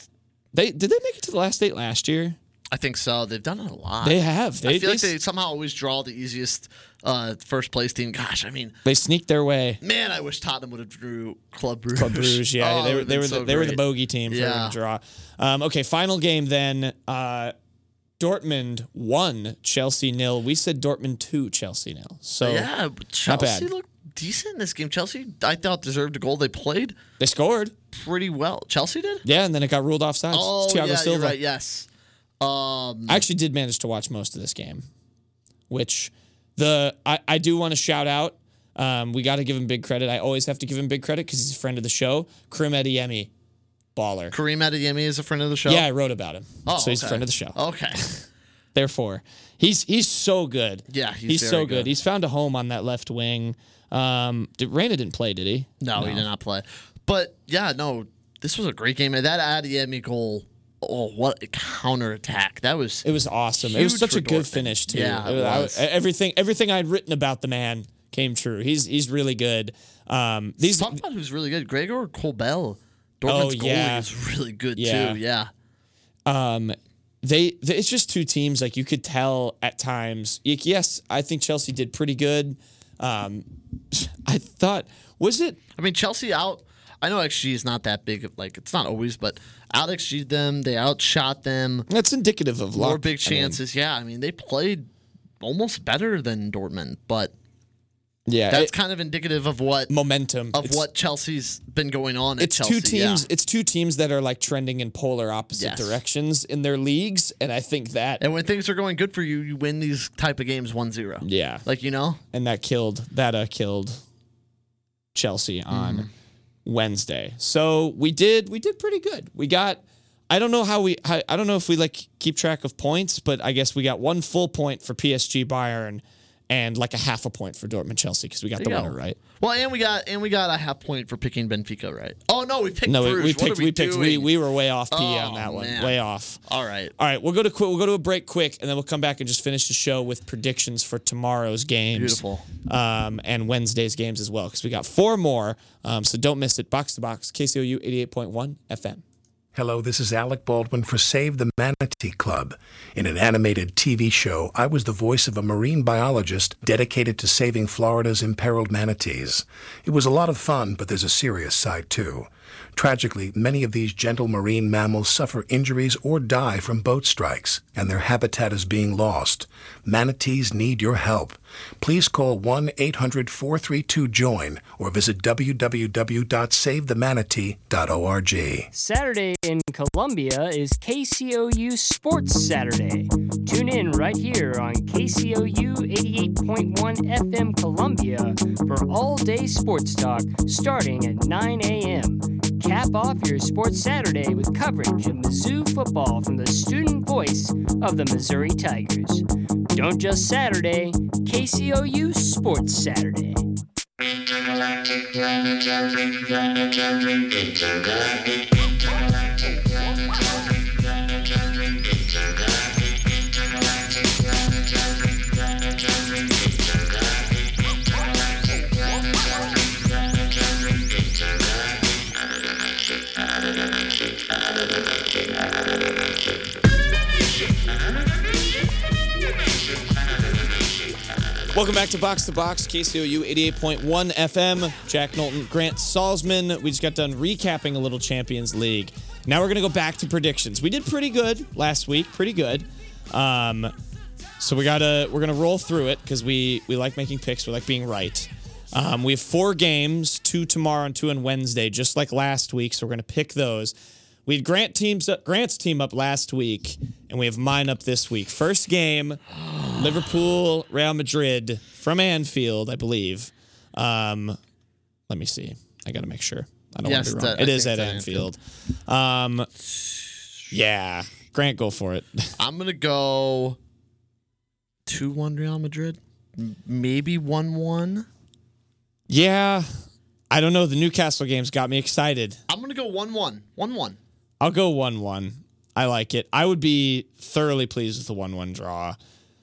They did they make it to the last eight last year? I think so. They've done it a lot. They have. They I feel they, like they s- somehow always draw the easiest uh, first place team. Gosh, I mean, they sneaked their way. man, I wish Tottenham would have drew Club Brugge. Club Bruges, yeah, Oh, it they were would've they been were so the, they were the great. bogey team for Yeah. a draw. Um, okay, final game then. Uh, Dortmund one, Chelsea nil. We said Dortmund two, Chelsea nil. So Yeah, but Not Chelsea bad. looked decent in this game. Chelsea, I thought deserved a goal. They played they scored. pretty well. Chelsea did. Yeah, and then it got ruled offsides. Oh, It's yeah, Thiago you're Silva. right. Yes. Um, I actually did manage to watch most of this game, which the I, I do want to shout out. Um, we got to give him big credit. I always have to give him big credit because he's a friend of the show. Karim Ediemi, baller. Kareem Adeyemi is a friend of the show. Yeah, I wrote about him, Oh, so he's a okay. friend of the show. Okay. Therefore, he's he's so good. Yeah, he's so very good. good. He's found a home on that left wing. Um, did, Reina didn't play, did he? No, he did not play. But yeah, no, this was a great game. And that Adeyemi goal. Oh, what a counterattack. That was It was awesome. It was Huge such for a good Dortmund. finish too. Yeah, it I- was. I- everything everything I'd written about the man came true. He's he's really good. Um, these Talk about who's really good. Gregor Colbell, Dortmund's Oh, goalie, yeah. is really good Yeah. too. Yeah. they, they it's just two teams like you could tell at times like, yes i think chelsea did pretty good um i thought was it I mean, Chelsea out. I know XG is not that big. of- Like it's not always, but out XG them. They outshot them. that's indicative of More luck. I big mean, chances. yeah. I mean, they played almost better than Dortmund, but yeah that's it- kind of indicative of what momentum of It's- what Chelsea's been going on. At it's Chelsea. two teams Yeah. it's two teams that are like trending in polar opposite Yes. directions in their leagues and i think that And when things are going good for you, you win these type of games 1-0. yeah Like you know, and that killed that uh, killed Chelsea Mm-hmm. on Wednesday. So we did we did pretty good. We got I don't know how we I, I don't know if we like keep track of points, but I guess we got one full point for PSG Bayern and like a half a point for Dortmund Chelsea because we got the Yeah. winner right. Well, and we got and we got a half point for picking Benfica, right? Oh no, we picked. No, we, Bruges. we What picked are we, picked we, doing? we were way off P on Oh, that one. man. Way off. All right. All right, we'll go to quick. We'll go to a break quick, and then we'll come back and just finish the show with predictions for tomorrow's games. Beautiful. Um, and Wednesday's games as well, because we got four more. Um, so don't miss it. Box to box, KCOU eighty-eight point one FM. Hello, this is Alec Baldwin for Save the Manatee Club. In an animated TV show, I was the voice of a marine biologist dedicated to saving Florida's imperiled manatees. It was a lot of fun, but there's a serious side too. Tragically, many of these gentle marine mammals suffer injuries or die from boat strikes, and their habitat is being lost. Manatees need your help. Please call 1 800 432 JOIN or visit www.savethemanatee.org. Saturday in Columbia is KCOU Sports Saturday. Tune in right here on KCOU 88.1 FM Columbia for all day sports talk starting at 9 a.m. Cap off your Sports Saturday with coverage of Mizzou football from the student voice of the Missouri Tigers. Don't just Saturday, KCOU Sports Saturday. Welcome back to Box to Box, KCOU 88.1 FM. Jack Knowlton, Grant Salzman. We just got done recapping a little Champions League Now we're going to go back to predictions. We did pretty good last week, pretty good. Um, so we gotta we're gonna roll through it because we we like making picks. We like being right. Um, we have four games, two tomorrow and two on Wednesday, just like last week. So we're gonna pick those. We had Grant teams up, Grant's team up last week, and we have mine up this week. First game, Liverpool Real Madrid from Anfield, I believe. Um, let me see. I gotta make sure. I don't Yes, want to be wrong. that- I it is think at it's at Anfield. Um, yeah, Grant, go for it. I'm gonna go two one Real Madrid, M- maybe one one. Yeah. I don't know. The Newcastle games got me excited. I'm gonna go one one one one. I'll go 1 1. I like it. I would be thoroughly pleased with the 1 1 draw.